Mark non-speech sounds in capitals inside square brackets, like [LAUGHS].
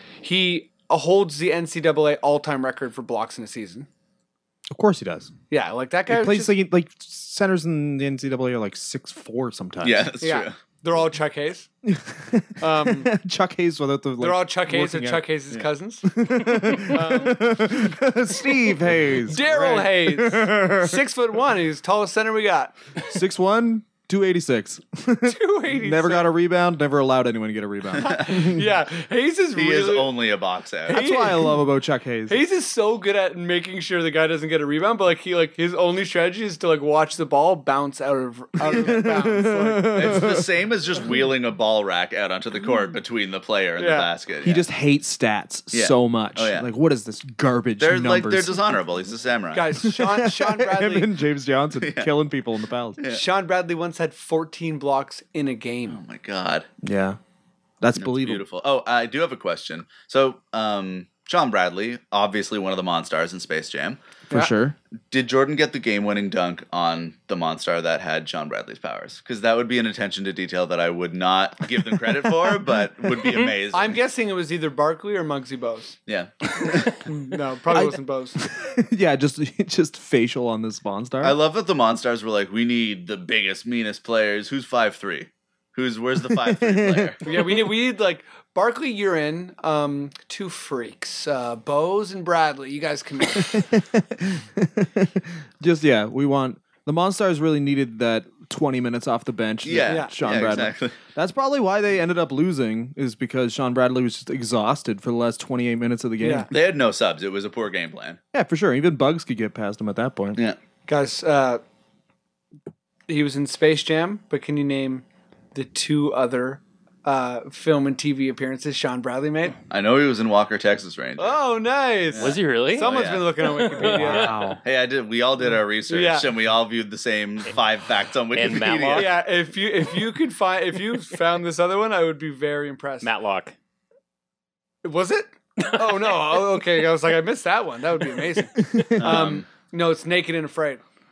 he uh, holds the NCAA all time record for blocks in a season. Of course he does. Yeah, like that guy. He was plays just- like like centers in the NCAA are like six four sometimes. Yeah, that's Yeah. true. They're all Chuck Hayes. Um, [LAUGHS] Chuck Hayes without the like, they're all Chuck Hayes or working Chuck out. Hayes' [LAUGHS] cousins. [LAUGHS] Steve Hayes. Daryl Hayes, [LAUGHS] Hayes. six foot one. He's tallest center we got. [LAUGHS] Six one, two eighty six. Two eighty. Never got a rebound, never allowed anyone to get a rebound. Yeah, Hayes is He really. is only a box out. That's what I love about Chuck Hayes. Hayes is so good at making sure the guy doesn't get a rebound, but like he like his only strategy is to like watch the ball bounce out of out of bounds. Like, [LAUGHS] It's the same as just wheeling a ball rack out onto the court between the player and the Yeah. basket. He yeah. just hates stats Yeah. so much. Oh, yeah. Like, what is this garbage they're numbers? like they're dishonorable. He's a samurai. guys, [LAUGHS] Sean Sean Him Bradley. and [LAUGHS] James Johnson killing people in the palace. Yeah, Sean Bradley once had 14 blocks in a game. Oh my god. that's believable. Beautiful. Oh, I do have a question. So, um, John Bradley, obviously one of the Monstars in Space Jam. For sure. [LAUGHS] Did Jordan get the game-winning dunk on the Monstar that had John Bradley's powers? Because that would be an attention to detail that I would not give them credit for, but would be amazing. I'm guessing it was either Barkley or Muggsy Bose. yeah. No, probably wasn't Bose. yeah, just [LAUGHS] just facial on this Bond star. I love that the Monstars were like, we need the biggest, meanest players. Who's five three? Who's where's the five three player? Yeah, we need we need like Barkley, you're in. Um, two freaks, uh, Bose and Bradley. You [LAUGHS] guys can. just yeah, we want the Monstars really needed that twenty minutes off the bench. that Yeah, yeah, Sean Bradley. exactly. That's probably why they ended up losing is because Sean Bradley was just exhausted for the last twenty eight minutes of the game. Yeah. Yeah. They had no subs. It was a poor game plan. for sure. Even Bugs could get past him at that point. Yeah. guys, uh, he was in Space Jam, but can you name the two other uh, film and TV appearances Sean Bradley made? I know he was in Walker, Texas Ranger. Oh, nice. Was he really? Oh, Someone's yeah. been looking on Wikipedia. Wow. Hey, I did. We all did our research, Yeah. and we all viewed the same five facts on And Wikipedia. Matlock. Yeah, if you if you could find if you found this other one, I would be very impressed. Matlock. Was [LAUGHS] it? Oh no. Oh, okay. I was like, I missed that one. That would be [LAUGHS] amazing. Um, no, it's naked and [LAUGHS] afraid.